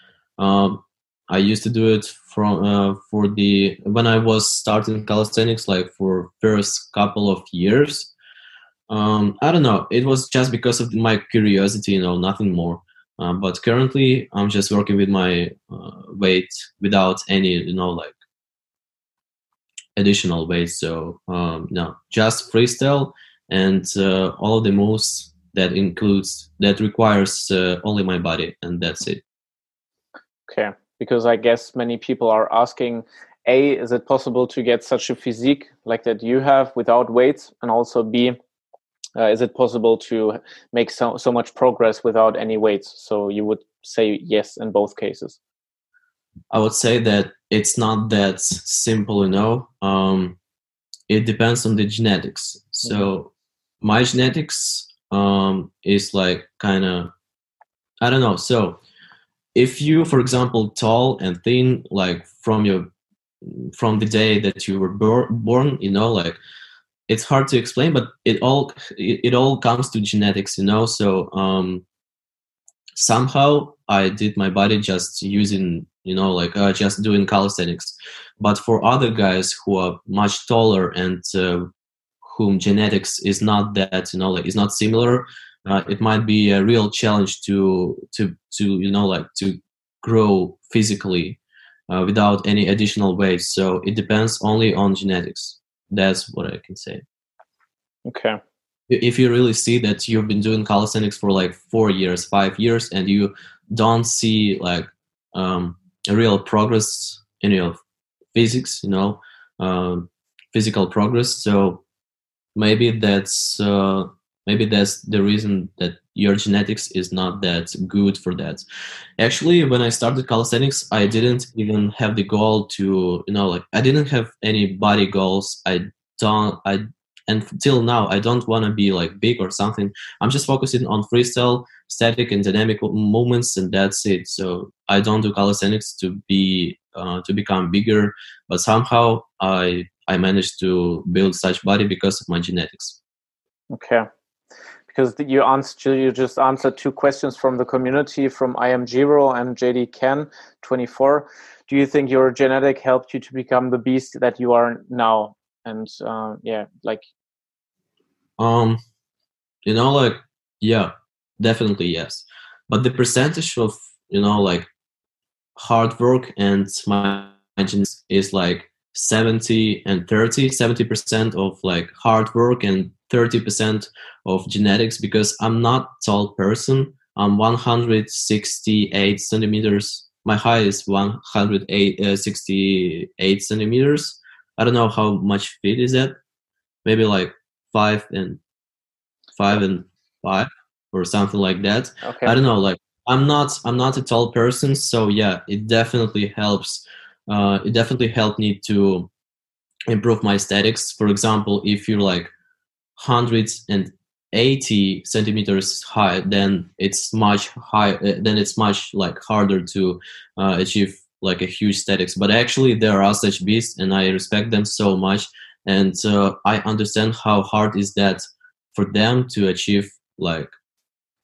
Um, i used to do it from uh, for the when i was starting calisthenics like for first couple of years. Um, i don't know. It was just because of my curiosity you know nothing more. Uh, but currently i'm just working with my uh, weight without any you know like additional weight so um, no just freestyle and uh, all of the moves that includes that requires uh, only my body and that's it. Okay because i guess many people are asking a is it possible to get such a physique like that you have without weights? And also b uh, is it possible to make so, so much progress without any weights? So you would say yes in both cases. I would say that it's not that simple you know um, it depends on the genetics so mm-hmm. my genetics um, is like kind of I don't know. So if you, for example, tall and thin, like from your from the day that you were bor- born, you know, like it's hard to explain, but it all it, it all comes to genetics, you know. So um, somehow I did my body just using, you know, like uh, just doing calisthenics. But for other guys who are much taller and uh, whom genetics is not that you know like is not similar uh, it might be a real challenge to to to you know like to grow physically uh, without any additional weight. So it depends only on genetics. That's what i can say. Okay. If you really see that you've been doing calisthenics for like four years five years and you don't see like um, real progress in your physics you know um, physical progress. So maybe that's uh, maybe that's the reason that your genetics is not that good for that. Actually when i started calisthenics i didn't even have the goal to you know like i didn't have any body goals. I don't i and till now i don't want to be like big or something i'm just focusing on freestyle static and dynamic movements and that's it so i don't do calisthenics to be uh, to become bigger but somehow i I managed to build such body because of my genetics. Okay. Because you answered, you just answered two questions from the community from I am and JD Ken 24. Do you think your genetic helped you to become the beast that you are now? And uh, yeah, like, um, you know, like, yeah, definitely yes. But the percentage of you know like hard work and my genetics is like 70 and 30 70% of like hard work and 30% of genetics because i'm not tall person. I'm 168 centimeters. My height is 168 uh, centimeters i don't know how much feet is that maybe like five and five and five or something like that okay. i don't know like i'm not i'm not a tall person so yeah it definitely helps uh, it definitely helped me to improve my statics. For example, if you're like 180 centimeters high, then it's much high. Uh, then it's much like harder to uh, achieve like a huge statics. But actually, there are such beasts, and I respect them so much. And uh, I understand how hard is that for them to achieve like